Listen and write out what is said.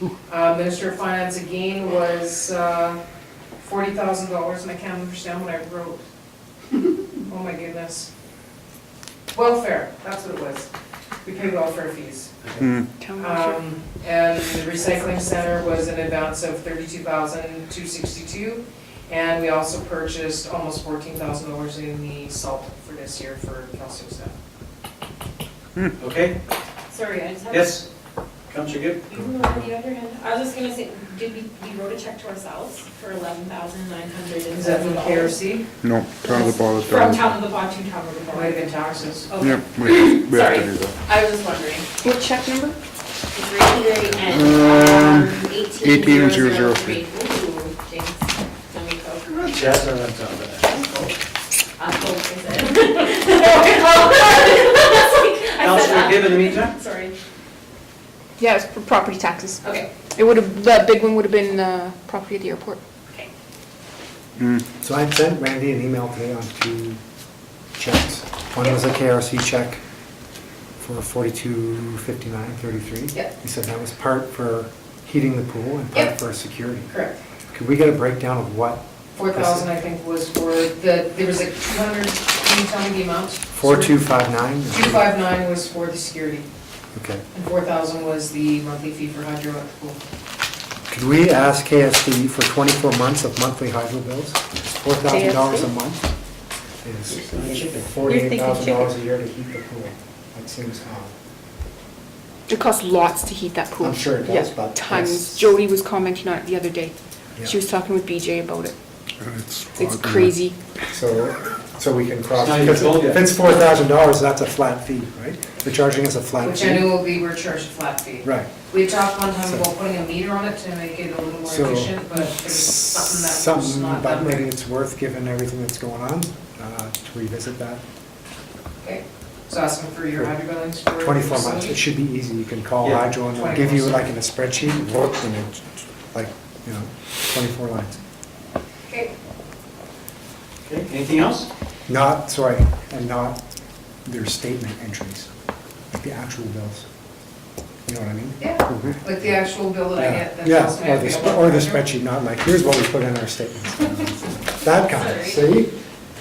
Uh, Minister of Finance again was, uh, forty thousand dollars, and I can't understand what I wrote. Oh my goodness. Welfare, that's what it was. We pay welfare fees. Um, And the recycling center was an advance of thirty-two thousand, two sixty-two. And we also purchased almost fourteen thousand dollars in the salt for this year for Calcasieu. Okay, Sorry, I just have. yes, Counselor Gibb? Even on the other hand, I was just gonna say, did we, we wrote a check to ourselves for eleven thousand nine hundred and Is that seven from dollars? KRC? No, Town of the Ball is From down. Town of the Bog to Town of the It Bog. might have been taxes. Okay. Yeah, we, we have Sorry. to do that. I was just wondering. What check number? It's right here and um, eighteen zero zero 18003. three. Ooh, James, let me go. Jazz on that sound, but- Uh, oh, is it? I said, Counselor uh, Gibb in the meantime? Sorry, Yeah, it's for property taxes. okay, It would have, the big one would have been, uh, property at the airport. okay. Mm, So I sent Randy an email today on two checks. One was a KRC check for forty-two fifty-nine thirty-three. Yeah. He said that was part for heating the pool and Yeah. part for security. Correct. Could we get a breakdown of what? Four thousand, I think, was for the, there was like two hundred, can you tell me the amount? Four-two-five-nine? Two five nine was for the security, Okay. and four thousand was the monthly fee for hydro at the pool. Could we ask KSD for twenty-four months of monthly hydro bills? Four thousand dollars a KSD? month is forty-eight thousand dollars a year to heat the pool. That seems odd. It costs lots to heat that pool. I'm sure it does, Yeah, but that's- Tons. Jody was commenting on it the other day. She Yeah. was talking with BJ about it. And It's It's hot, yeah. crazy. So, so we can cross, It's not even because sold yet. if it's four thousand dollars, that's a flat fee, right? They're charging us a flat Which I fee. knew we were charged a flat fee. Right. We talked one time So- about putting a meter on it to make it a little more So- efficient, but there's something that was Something, not but done maybe right. it's worth, given everything that's going on, uh, to revisit that. Okay, so ask them for your hydro billings for. Twenty-four months, it facility. should be easy. You can call Yeah. Hydro and they'll give you 24. like in a spreadsheet, look, and it, like, you know, twenty-four lines. Okay, Okay, anything else? Not, sorry, and not their statement entries, like the actual bills. You know what I mean? yeah, Mhm. like the actual bill that I get. that Yeah, tells me or I the, pay sp- or the $100. spreadsheet, not like, here's what we put in our statements. That kind of, see?